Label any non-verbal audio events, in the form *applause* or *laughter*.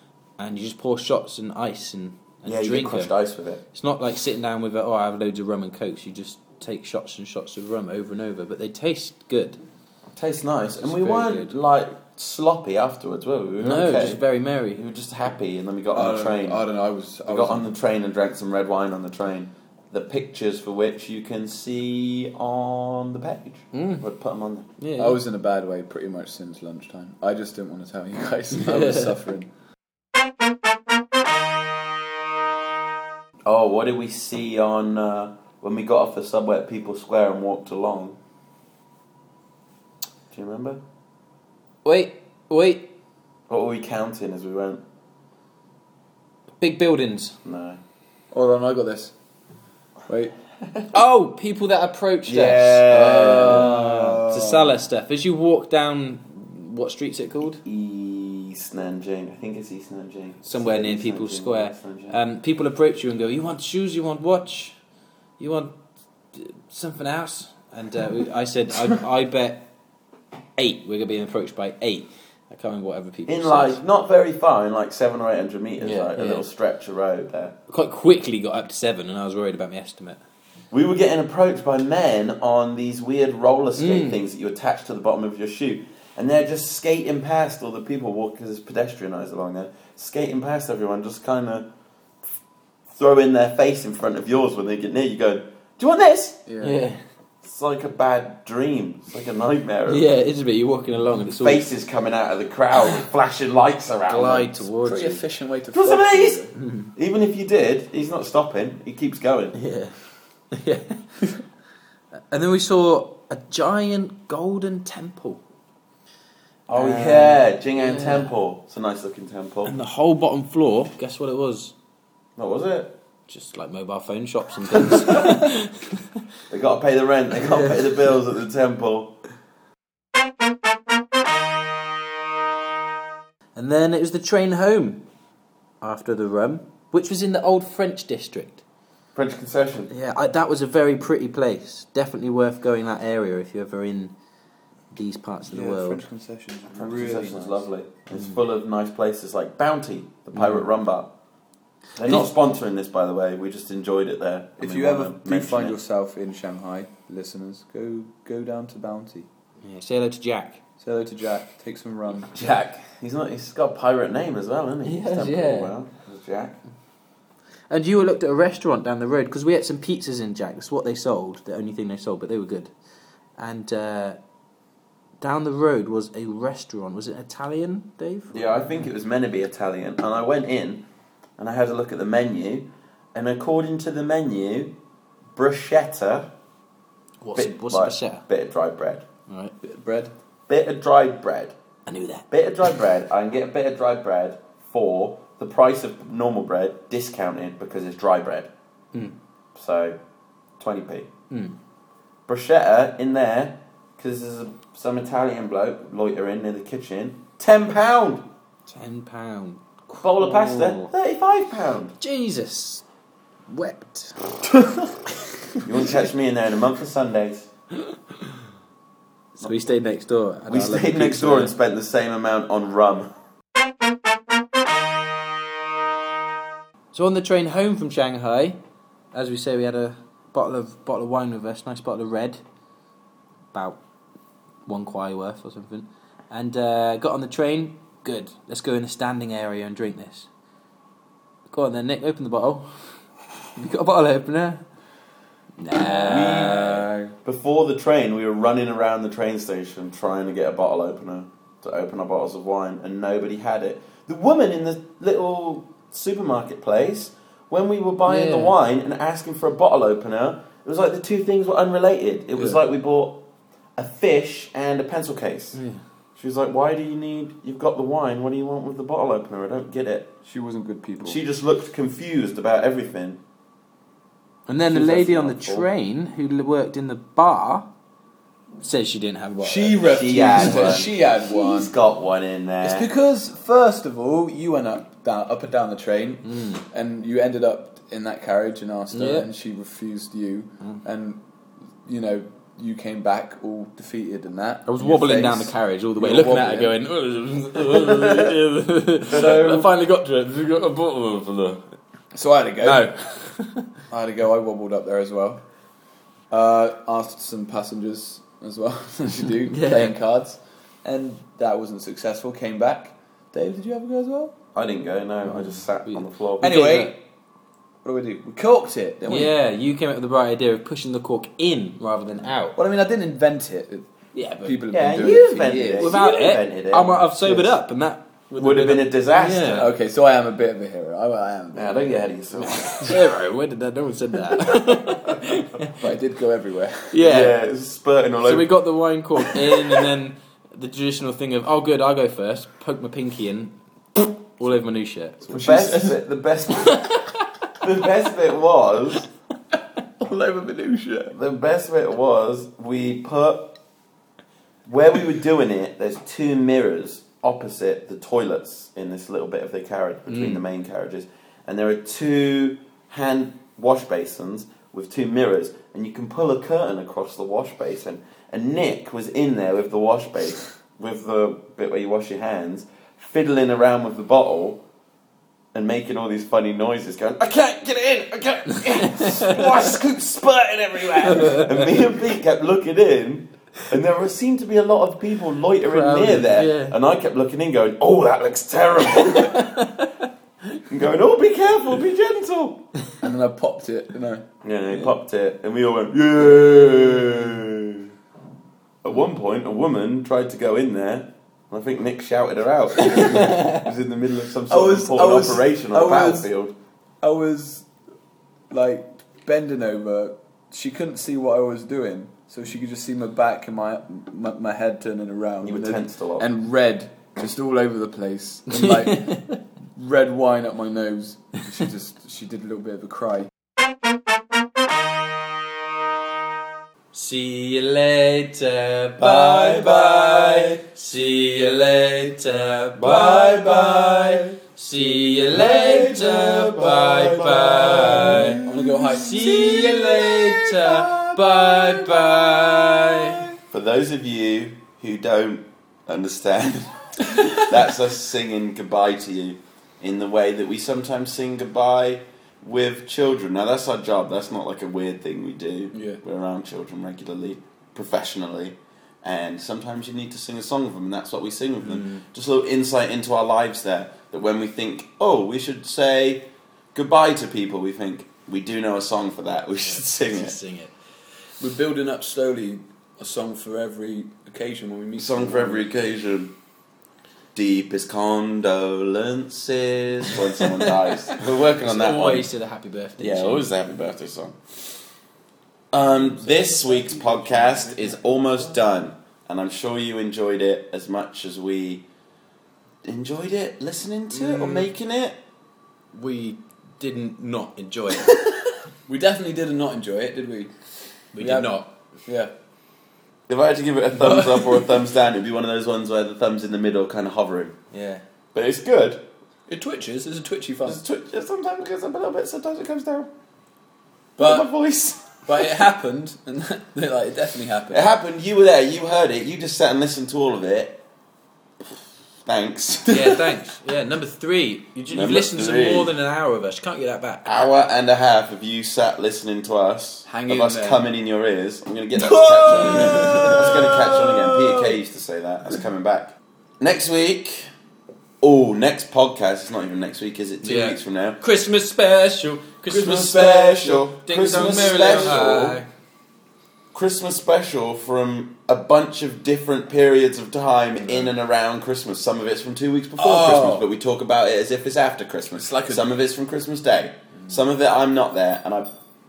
and you just pour shots and ice and, and yeah, you get drink crushed them. ice with it. It's not like sitting down with a, oh, I have loads of rum and cokes. You just take shots and shots of rum over and over, but they taste good. Tastes nice, and It's we very weren't good. like sloppy afterwards, were we? We were No, Mm, okay. just very Oh, merry. we were just happy, and then we got I on the don't train. Know, I don't know. I was. I We was got on the train and drank some red wine on the train. The pictures for which you can see on the page. Mm. We'll put them on there. Yeah. I was in a bad way pretty much since lunchtime. I just didn't want to tell you *laughs* guys. I was suffering. Oh, what did we see on uh, when we got off the subway at People Square and walked along? Do you remember? Wait, wait. What were we counting as we went? Big *laughs* buildings. No. Hold on, I got this. Wait. Oh, people that approached us. Yeah. To sell us stuff. As you walk down, what street's it called? East Nanjing. I think it's East Nanjing. Somewhere near East People's Nanjing, Square. East Nanjing. Um, people approach you and go, "You want shoes? You want watch? You want uh, something else?" And uh, we- I said, I, "I bet eight. We're gonna be approached by eight. I can't remember what other people in said. like not very far, in like seven or eight hundred meters, Yeah, like yeah. a little stretch of road there. Quite quickly got up to seven, and I was worried about my estimate. We were getting approached by men on these weird roller skate Mm. things that you attach to the bottom of your shoe. And they're just skating past all the people walking, because it's pedestrianised along there, skating past everyone, just kind of throwing their face in front of yours when they get near you, going, Do you want this? Yeah. It's like a bad dream. It's like a nightmare. yeah, it is a bit. You're walking along, and it's all Faces coming out of the crowd *laughs* with flashing lights around. glide them. towards Pretty you. efficient way to. Do you want some of flog these? people. Even if you did, he's not stopping. He keeps going. Yeah. Yeah. *laughs* and then we saw a giant golden temple. Oh, Uh, yeah, yeah. Jing'an Temple. It's a nice looking temple. And the whole bottom floor, guess what it was? What was it? Just like mobile phone shops and *laughs* things. They gotta pay the rent, they *laughs* gotta pay the bills at the temple. and then it was the train home after the rum, which was in the old French district. French concession. Yeah, I, that was a very pretty place. Definitely worth going that area if you're ever in these parts of the world. French concessions. are French really concession's nice. Mm. lovely. It's full of nice places like Bounty, the pirate rum bar. They're Did- not sponsoring this, by the way, we just enjoyed it there. and If we you wanna ever do mention find it. yourself in Shanghai, listeners, go go down to Bounty. Yeah, say hello to Jack. Say hello to Jack. Take some rum. Jack, he's not. He's got a pirate name as well, isn't he? He He's has, done yeah. pretty well. It's Jack. And you looked at a restaurant down the road because we had some pizzas in Jack. That's what they sold, the only thing they sold, but they were good. And uh, down the road was a restaurant. Was it Italian, Dave? Yeah, I think it was meant to be Italian, and I went in, and I had a look at the menu, and according to the menu, bruschetta, What's, bit what's like- a bruschetta? bit of dry bread, All right, Bit of bread. bit of dried bread, I knew that. Bit of dry bread. I can get a bit of dry bread for the price of normal bread discounted because it's dry bread. Mm. So, 20p. Mm. Bruschetta in there, because there's a, some Italian bloke loitering near the kitchen. £10! Ten pound Bowl of pasta, Cool. £35. Jesus, wept. You won't catch me in there in a month of Sundays. So we stayed next door. and We I love stayed the next pizza door there. and spent the same amount on rum. So on the train home from Shanghai, as we say, we had a bottle of bottle of wine with us, nice bottle of red, about one kwai worth or something, and uh, got on the train. Good, let's go in the standing area and drink this. Go on then, Nick. Open the bottle. *laughs* You got a bottle opener? Uh, Nah. Before the train, we were running around the train station trying to get a bottle opener to open our bottles of wine, and nobody had it. The woman in the little supermarket place, when we were buying the Yeah. wine and asking for a bottle opener, it was like the two things were unrelated. It was Yeah. like we bought a fish and a pencil case. Yeah. She was like, Why do you need, you've got the wine, what do you want with the bottle opener? I don't get it. She wasn't good people. She just looked confused about everything. And then the Seems like lady on the mouthful. train who l- worked in the bar says she didn't have a bottle. she *laughs* opener. refused. She had it. one. She had He's one. got one in there. It's because first of all, you went up down up and down the train, Mm. and you ended up in that carriage and asked her, Yeah. Mm. and she refused you, and you know you came back all defeated and that. I was in your wobbling face. down the carriage all the way, You were looking at her, going. so I finally got to it. You got a bottle of the. So I had to go. No, *laughs* I had to go. I wobbled up there as well. Uh, asked some passengers as well, *laughs* as you do, *laughs* Yeah. playing cards, and that wasn't successful. Came back. Dave, did you have a go as well? I didn't go, no, I just sat on the floor. And- did Anyway, that. what do we do? We corked it. Didn't we? yeah, you came up with the bright idea of pushing the cork in rather than out. Well, I mean, I didn't invent it. It- Yeah, but People have Yeah, been doing you it for invented years. it. without you it, invented it. I might have sobered Yes. up, and that Would have been a disaster. Yeah. Okay, so I am a bit of a hero. I, I am, Now, Oh, don't get ahead of *laughs* *laughs* yourself. zero. Where did that? No one said that. but I did go everywhere. *laughs* yeah. it's spurting all So over. we got the wine cork in, and then the traditional thing of, oh, good, I'll go first. Poke my pinky in, *laughs* all over my new shirt. the *laughs* best bit, the best, the best bit was All over minutia. the best bit was we put where we were doing it. There's two mirrors opposite the toilets in this little bit of the carriage between the main carriages, and there are two hand wash basins with two mirrors, and you can pull a curtain across the wash basin. And Nick was in there with the wash basin, with the bit where you wash your hands, fiddling around with the bottle. And making all these funny noises, going, I can't get it in, I *laughs* can't, wash keeps spurting everywhere. and me and Pete kept looking in, and there were- seemed to be a lot of people loitering Crowded, near there. yeah. And I kept looking in, going, Oh, that looks terrible. *laughs* and going, Oh, be careful, be gentle. And then I popped it. You know. Yeah, and he popped it, and we all went, Yay! At one point, a woman tried to go in there. and I think Nick shouted her out. *laughs* It was in the middle of some sort was- of important I was- operation on I the was- battlefield. I was like bending over. She couldn't see what I was doing, so she could just see my back and my my, my head turning around. You were and then- tensed a lot. And red just all over the *laughs* place. And, like red wine up my nose. She just she did a little bit of a cry. See you later, bye bye. See you later, bye bye. See you later, bye bye. I'm gonna go hide. See you later, bye bye. For those of you who don't understand, *laughs* that's us singing goodbye to you in the way that we sometimes sing goodbye with children. Now, that's our job, that's not like a weird thing we do. Yeah. We're around children regularly, professionally, and sometimes you need to sing a song with them, and that's what we sing with them. Just a little insight into our lives there that when we think, oh, we should say goodbye to people, we think, we do know a song for that, we should sing it. Sing it. We're building up slowly a song for every occasion when we meet. Song for someone. every occasion. Deepest condolences when someone dies. We're working on that one. Always did a happy birthday. Yeah, tune. always the happy birthday song. Um, this week's podcast is almost done, and I'm sure you enjoyed it as much as we enjoyed it listening to it or making it. We didn't not enjoy it. *laughs* We definitely did not enjoy it, did we? We Yeah. did not. Yeah. If I had to give it a thumbs up or a thumbs down, it'd be one of those ones where the thumb's in the middle, kind of hovering. Yeah. But it's good. It twitches. It's a twitchy fun. It's twi- Sometimes it goes up a little bit, sometimes it comes down. But But my voice. But it happened, and *laughs* like, it definitely happened. It happened. You were there. You heard it. You just sat and listened to all of it. *laughs* Thanks. yeah, thanks. Yeah, number three. You, you've Number listened three. to more than an hour of us. You can't get that back. *laughs* Hour and a half of you sat listening to us, Hang of in us there. coming in your ears. I'm going to get that to catch on again. That's going to catch on again. Peter Kay used to say that. That's coming back next week. Oh, next podcast. It's not even next week, is it? Two Yeah. weeks from now. Christmas special. Christmas, Christmas special. Ding dong, Christmas merrily special. high. Christmas special from a bunch of different periods of time in and around Christmas. Some of it's from two weeks before Oh. Christmas, but we talk about it as if it's Mm. after Christmas. It's like a- Some of it's from Christmas Day. Some of it I'm not there, and I. Is